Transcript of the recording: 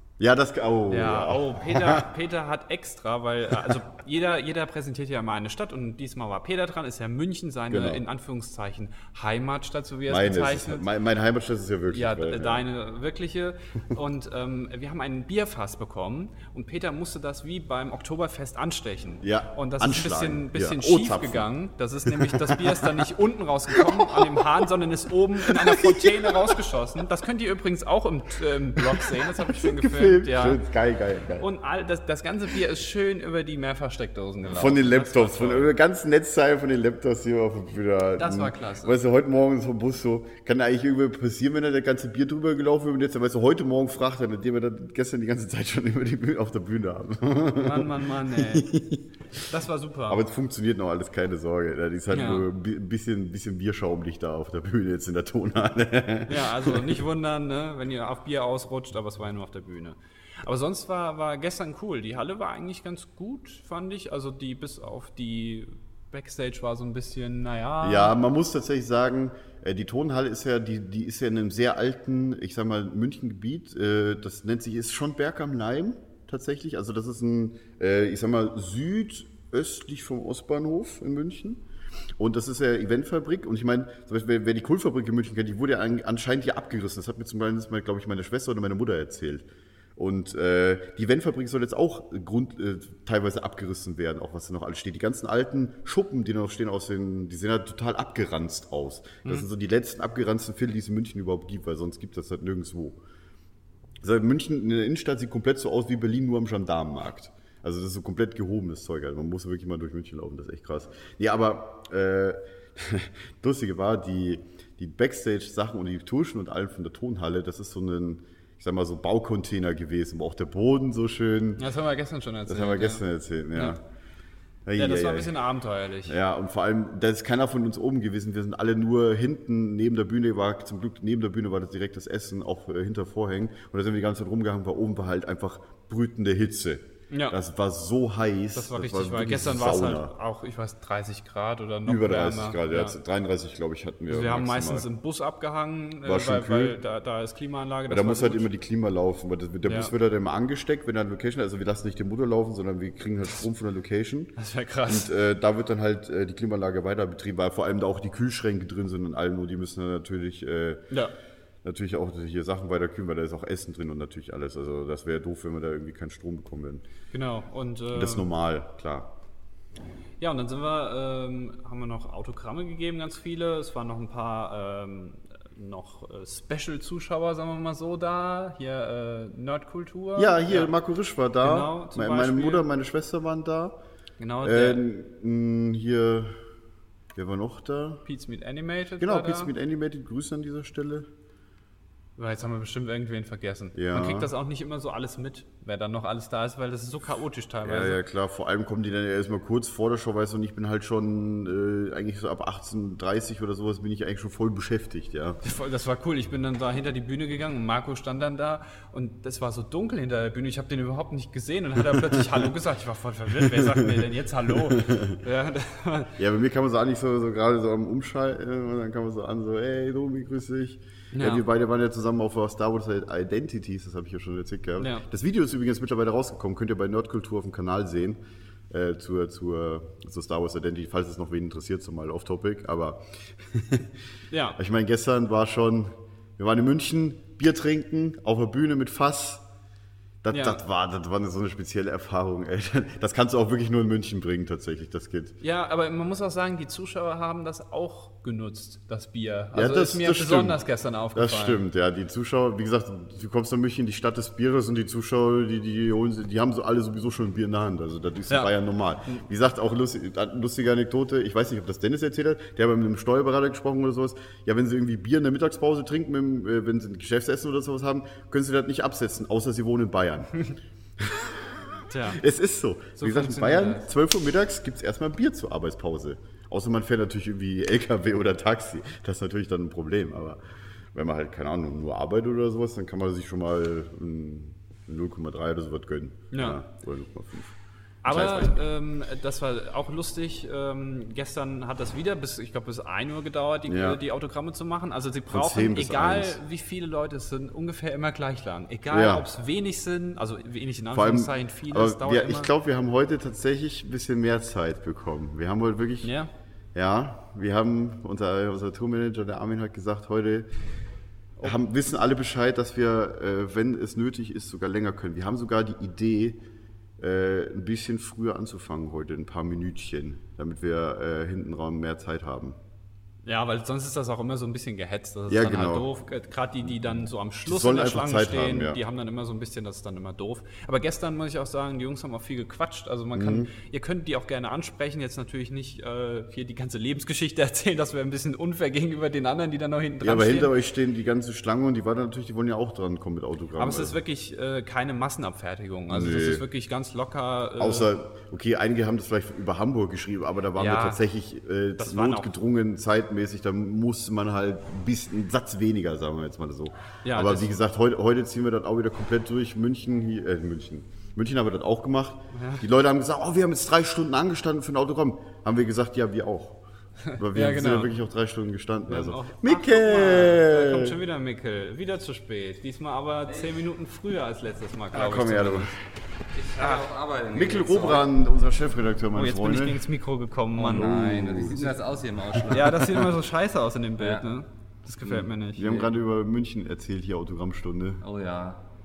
Ja, das, oh, Ja, oh, Peter, Peter hat extra, weil äh, also jeder, jeder präsentiert ja mal eine Stadt und diesmal war Peter dran, ist ja München seine Genau. in Anführungszeichen Heimatstadt, so wie er es Meine, ist, bezeichnet. mein, mein Heimatstadt ist ja wirklich. ja, geil, d- deine wirkliche. Und ähm, wir haben einen Bierfass bekommen und Peter musste das wie beim Oktoberfest anstechen. Ja, Und das ist anschlagen. ein bisschen, bisschen Ja, schief O-Zapfen. gegangen. Das ist nämlich, das Bier ist dann nicht unten rausgekommen an dem Hahn, sondern ist oben in einer Fontäne rausgeschossen. Das könnt ihr übrigens auch im, äh, im Blog sehen, das habe ich schon gefilmt. Gefilmt, Ja. schön, geil, geil, geil. Und all, das, das ganze Bier ist schön über die Mehrfachsteckdosen gelaufen. Von den Laptops, von dem ganzen Netzteil von den Laptops, die wir auf dem Computer hatten. Das war klasse. Weißt du, heute Morgen ist vom Bus so, kann da eigentlich irgendwie passieren, wenn da das ganze Bier drüber gelaufen wird und jetzt, weißt du, heute Morgen fragt er, nachdem wir das gestern die ganze Zeit schon über die Bühne, auf der Bühne haben. Mann, Mann, Mann, ey. Das war super. Aber es funktioniert noch alles, keine Sorge. Da ist halt Ja. nur ein bi- bisschen, bisschen Bierschaum liegt da auf der Bühne jetzt in der Tonhalle. ja, also nicht wundern, ne, wenn ihr auf Bier ausrutscht, aber es war ja nur auf der Bühne. Aber sonst war, war gestern cool. Die Halle war eigentlich ganz gut, fand ich. Also die bis auf die Backstage war so ein bisschen, naja. Ja, man muss tatsächlich sagen, äh, die Tonhalle ist ja, die, die ist ja in einem sehr alten, ich sag mal, Münchengebiet. äh, Das nennt sich, ist schon Berg am Leim tatsächlich. Also das ist ein, äh, ich sag mal, südöstlich vom Ostbahnhof in München. Und das ist ja Eventfabrik. Und ich meine, zum Beispiel, wer- wer die Kohlfabrik in München kennt, die wurde ja an- anscheinend hier abgerissen. Das hat mir zum Beispiel, glaube ich, meine Schwester oder meine Mutter erzählt. Und äh, die Eventfabrik soll jetzt auch Grund, äh, teilweise abgerissen werden, auch was da noch alles steht. Die ganzen alten Schuppen, die noch stehen, aus den, die sehen halt total abgeranzt aus. Das sind so die letzten abgeranzten Viertel, die es in München überhaupt gibt, weil sonst gibt es das halt nirgendwo. Also München in der Innenstadt sieht komplett so aus wie Berlin nur am Gendarmenmarkt. Also das ist so komplett gehobenes Zeug. Also man muss wirklich mal durch München laufen, das ist echt krass. Ja, aber äh, lustige war, die, die Backstage-Sachen und die Tuschen und allem von der Tonhalle, das ist so ein, ich sag mal so Baucontainer gewesen, wo auch der Boden so schön, Das haben wir gestern schon erzählt. das haben wir gestern Ja, erzählt, ja. Ja. ja das war ein bisschen abenteuerlich. Ja, und vor allem, da ist keiner von uns oben gewesen. Wir sind alle nur hinten neben der Bühne, war zum Glück neben der Bühne war das direkt das Essen, auch äh, hinter Vorhängen. Und da sind wir die ganze Zeit rumgehangen, weil oben war halt einfach brütende Hitze. Ja. Das war so heiß. Das war richtig, weil wirklich gestern halt war es halt Sauna. auch, ich weiß, 30 Grad oder noch Über 30 wärmer. Grad, ja. 33, glaube ich, hatten wir. Also Wir haben maximal. meistens im Bus abgehangen, äh, War schon weil, kühl. weil da, da ist Klimaanlage. Weil das da war muss halt gut. immer die Klima laufen, weil das, der Ja. Bus wird halt immer angesteckt, wenn da eine Location, also wir lassen nicht den Motor laufen, sondern wir kriegen halt Strom von der Location. Das wäre krass. Und äh, da wird dann halt äh, die Klimaanlage weiter betrieben, weil vor allem da auch die Kühlschränke drin sind und allem, nur die müssen dann natürlich, äh, ja. natürlich auch hier Sachen weiter kühlen, weil da ist auch Essen drin und natürlich alles. Also das wäre doof, wenn wir da irgendwie keinen Strom bekommen würden. Genau. Und, äh, Das ist normal, klar. ja, und dann sind wir, ähm, haben wir noch Autogramme gegeben, ganz viele. Es waren noch ein paar ähm, noch äh, Special-Zuschauer, sagen wir mal so, da. Hier äh, Nerdkultur. Ja, hier, Marco Risch war da. Genau, zum Me- meine Beispiel. Mutter, meine Schwester waren da. Genau, der Ähm, mh, hier, wer war noch da? Pete's Meet Animated. Genau, war da. Pizza mit Animated, Grüße an dieser Stelle. Weil Jetzt haben wir bestimmt irgendwen vergessen. Ja. Man kriegt das auch nicht immer so alles mit, wer dann noch alles da ist, weil das ist so chaotisch Ja, teilweise. ja, klar. Vor allem kommen die dann ja erstmal kurz vor der Show, weißt du, und ich bin halt schon äh, eigentlich so ab 18.30 oder sowas bin ich eigentlich schon voll beschäftigt, ja. Voll, Das war cool. Ich bin dann da hinter die Bühne gegangen und Marco stand dann da und es war so dunkel hinter der Bühne. Ich habe den überhaupt nicht gesehen und dann hat er plötzlich Hallo gesagt. Ich war voll verwirrt. Wer sagt mir denn jetzt Hallo? Ja, da- Ja, bei mir kann man so eigentlich so, so gerade so am Umschalten und dann kann man so an, so, ey, Domi, grüß dich. Ja. Ja. wir beide waren ja zusammen auf Star Wars Identities, das habe ich ja schon erzählt gehabt. Ja. Das Video ist übrigens mittlerweile rausgekommen, könnt ihr bei Nerdkultur auf dem Kanal sehen. Äh, zur, zur, zur Star Wars Identity, falls es noch wen interessiert, zumal off-topic, aber ja. Ich meine, gestern war schon, wir waren in München, Bier trinken, auf der Bühne mit Fass. Das, Ja. das, war, das war so eine spezielle Erfahrung, ey. Das kannst du auch wirklich nur in München bringen, tatsächlich, das geht. ja, aber man muss auch sagen, die Zuschauer haben das auch genutzt, das Bier. Also das- ist mir das besonders stimmt. gestern aufgefallen. Das stimmt, ja. Die Zuschauer, wie gesagt, du kommst nach München, die Stadt des Bieres und die Zuschauer, die, die, holen, sie- die haben so alle sowieso schon ein Bier in der Hand. Also das ist in Ja. Bayern normal. Wie gesagt, auch lustig, lustige Anekdote, ich weiß nicht, ob das Dennis erzählt hat, der hat mit einem Steuerberater gesprochen oder sowas. Ja, wenn sie irgendwie Bier in der Mittagspause trinken, mit, dem, äh, wenn sie ein Geschäftsessen oder sowas haben, können sie das nicht absetzen, außer sie wohnen in Bayern. Tja. Es ist so. Wie gesagt, in funktioniert Bayern, das. 12 Uhr mittags gibt es erstmal ein Bier zur Arbeitspause. Außer man fährt natürlich irgendwie LKW oder Taxi. Das ist natürlich dann ein Problem. Aber wenn man halt, keine Ahnung, nur arbeitet oder sowas, dann kann man sich schon mal ein 0,3 oder sowas gönnen. Ja. Also oder 0,5. Aber Scheiß ähm, das war auch lustig. Ähm, gestern hat das wieder bis, ich glaube, bis 1 Uhr gedauert, die, Ja. die Autogramme zu machen. Also sie 10 brauchen, bis egal 1. wie viele Leute es sind, ungefähr immer gleich lang. Egal, Ja. ob es wenig sind, also wenig in Vor allem, Anführungszeichen, viele, es aber dauert wir, immer. ich glaube, wir haben heute tatsächlich ein bisschen mehr Zeit bekommen. Wir haben heute wirklich, ja. Ja, wir haben, unser, unser Tourmanager, der Armin, hat gesagt, heute haben, wissen alle Bescheid, dass wir, äh, wenn es nötig ist, sogar länger können. Wir haben sogar die Idee, äh, ein bisschen früher anzufangen heute, ein paar Minütchen, damit wir äh, hinten raum mehr Zeit haben. ja, weil sonst ist das auch immer so ein bisschen gehetzt. Das ist Ja, dann halt genau. doof. Gerade die, die dann so am Schluss in sollen der einfach Schlange Zeit stehen, haben, ja. die haben dann immer so ein bisschen, das ist dann immer doof. Aber gestern muss ich auch sagen, die Jungs haben auch viel gequatscht. Also man Mhm. kann, ihr könnt die auch gerne ansprechen, jetzt natürlich nicht äh, hier die ganze Lebensgeschichte erzählen, das wäre ein bisschen unfair gegenüber den anderen, die dann noch hinten dran Ja, aber stehen. hinter euch stehen die ganze Schlange und die warten natürlich, die wollen ja auch dran kommen mit Autogramm. aber es ist also. wirklich äh, keine Massenabfertigung. Also das Nee. ist wirklich ganz locker. Äh, Außer, okay, einige haben das vielleicht über Hamburg geschrieben, aber da waren wir Ja, tatsächlich äh, das waren auch- notgedrungen, zeitmäßig. Da musste man halt ein bisschen einen Satz weniger, sagen wir jetzt mal so. Ja, aber das- wie gesagt, heute, heute ziehen wir das auch wieder komplett durch. München, hier- äh, München. München haben wir das auch gemacht. Die Leute haben gesagt, oh, wir haben jetzt drei Stunden angestanden für ein Autogramm. Haben wir gesagt, ja, wir auch. Aber wir Ja, sind genau. ja wirklich auch drei Stunden gestanden. Wir haben also, auch- Ach, guck mal, da kommt Mickel! schon wieder Mickel. Wieder zu spät. Diesmal aber zehn Minuten früher als letztes Mal, glaube Ah, ich. komm her, du. Ich kann auch arbeiten. Mickel Robran, unser Chefredakteur, Oh, meine Oh, jetzt bin ich gegen Freunde. das Mikro gekommen, Mann. Nein, wie sieht denn das aus hier im Ausschlag? Ja, das sieht immer so scheiße aus in dem Bild, Ja. ne? Das gefällt mir nicht. Wir haben gerade über München erzählt, hier Autogrammstunde. Oh ja.